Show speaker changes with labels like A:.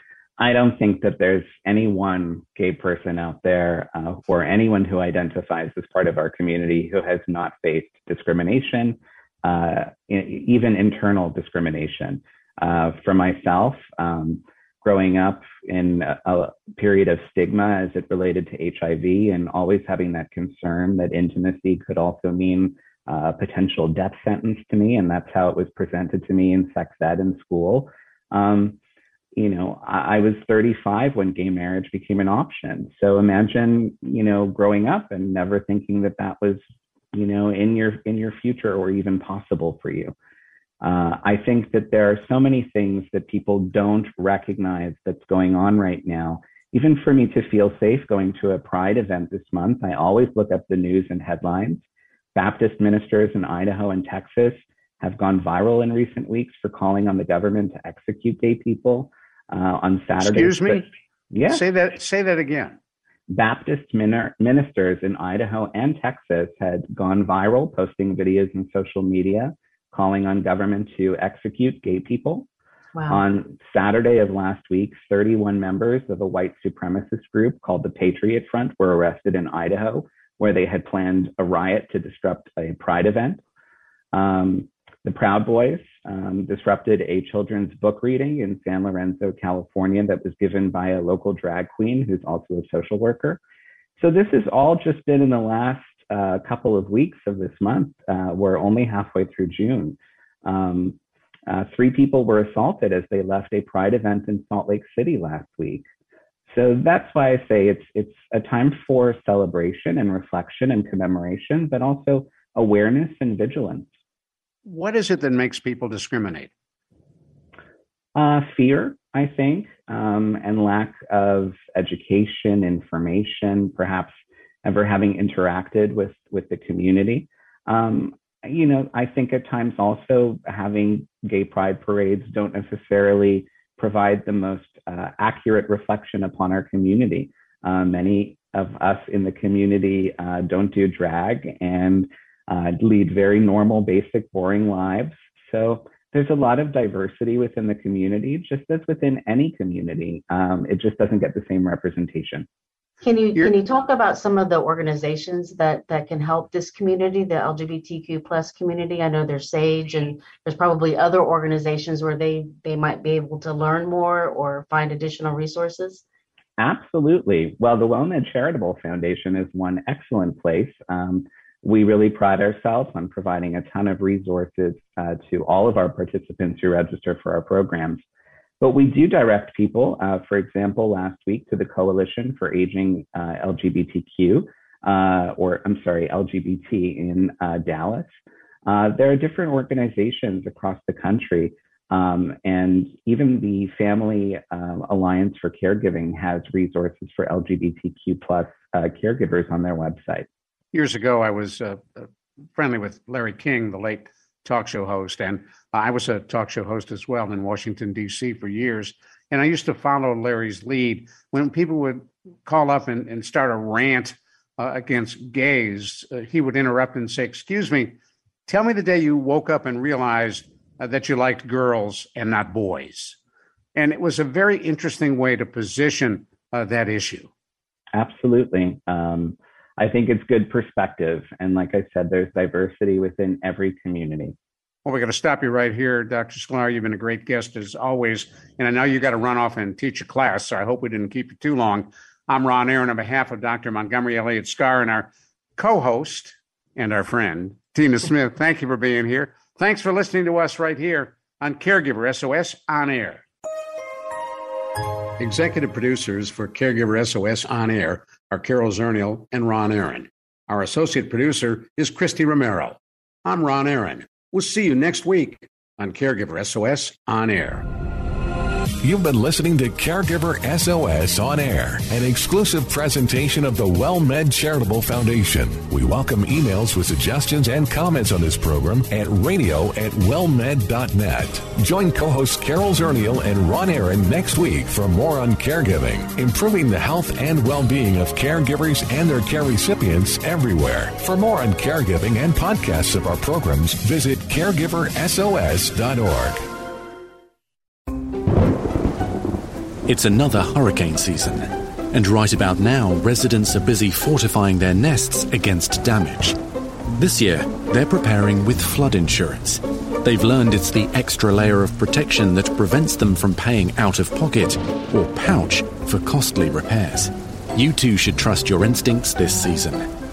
A: I don't think that there's any one gay person out there uh, or anyone who identifies as part of our community who has not faced discrimination, uh, even internal discrimination. Uh, for myself, um, growing up in a, a, period of stigma as it related to HIV and always having that concern that intimacy could also mean uh, potential death sentence to me, and that's how it was presented to me in sex ed in school. Um, you know, I, I, was 35 when gay marriage became an option. So imagine, you know, growing up and never thinking that that was, you know, in your in your future or even possible for you. Uh, I think that there are so many things that people don't recognize that's going on right now. Even for me to feel safe going to a Pride event this month, I always look up the news and headlines Baptist ministers in Idaho and Texas have gone viral in recent weeks for calling on the government to execute gay people uh, on Saturday.
B: Excuse me. Yeah. Say that. Say that again.
A: Baptist min- ministers in Idaho and Texas had gone viral, posting videos in social media calling on government to execute gay people. Wow. On Saturday of last week, 31 members of a white supremacist group called the Patriot Front were arrested in Idaho where they had planned a riot to disrupt a pride event. Um, the Proud Boys um, disrupted a children's book reading in San Lorenzo, California, that was given by a local drag queen who's also a social worker. So this has all just been in the last uh, couple of weeks of this month. Uh, we're only halfway through June. Um, uh, three people were assaulted as they left a pride event in Salt Lake City last week. So that's why I say it's it's a time for celebration and reflection and commemoration, but also awareness and vigilance.
B: What is it that makes people discriminate?
A: Uh, fear, I think, um, and lack of education, information, perhaps ever having interacted with with the community. Um, you know, I think at times also having gay pride parades don't necessarily provide the most uh, accurate reflection upon our community. Uh, many of us in the community uh, don't do drag and uh, lead very normal, basic, boring lives. So there's a lot of diversity within the community, just as within any community. Um, it just doesn't get the same representation.
C: Can you You're, can you talk about some of the organizations that that can help this community, the LGBTQ plus community? I know there's Sage, and there's probably other organizations where they they might be able to learn more or find additional resources.
A: Absolutely. Well, the WellMed Charitable Foundation is one excellent place. Um, we really pride ourselves on providing a ton of resources uh, to all of our participants who register for our programs. But we do direct people, uh, for example, last week to the Coalition for Aging uh, LGBTQ, uh, or I'm sorry, LGBT in uh, Dallas. Uh, there are different organizations across the country Um, and even the Family Alliance for Caregiving has resources for LGBTQ plus caregivers on their website.
B: Years ago, I was uh, uh, friendly with Larry King, the late talk show host, and I was a talk show host as well in Washington D.C. for years. And I used to follow Larry's lead when people would call up and, and start a rant uh, against gays. Uh, he would interrupt and say, "Excuse me, tell me the day you woke up and realized." uh, that you liked girls and not boys. And it was a very interesting way to position uh, that issue.
A: Absolutely. Um, I think it's good perspective. And like I said, there's diversity within every community.
B: Well, we're going to stop you right here, Dr. Sklar. You've been a great guest as always. And I know you got to run off and teach a class, so I hope we didn't keep you too long. I'm Ron Aaron on behalf of Dr. Montgomery Elliot Sklar and our co host and our friend, Tina Smith. Thank you for being here. Thanks for listening to us right here on Caregiver SOS On Air. Executive producers for Caregiver SOS On Air are Carol Zernial and Ron Aaron. Our associate producer is Christy Romero. I'm Ron Aaron. We'll see you next week on Caregiver SOS On Air.
D: You've been listening to Caregiver SOS on air, an exclusive presentation of the WellMed Charitable Foundation. We welcome emails with suggestions and comments on this program at radio at wellmed.net. Join co-hosts Carol Zernial and Ron Aaron next week for more on caregiving, improving the health and well-being of caregivers and their care recipients everywhere. For more on caregiving and podcasts of our programs, visit caregiversos.org.
E: It's another hurricane season, and right about now, residents are busy fortifying their nests against damage. This year, they're preparing with flood insurance. They've learned it's the extra layer of protection that prevents them from paying out of pocket or pouch for costly repairs. You too should trust your instincts this season.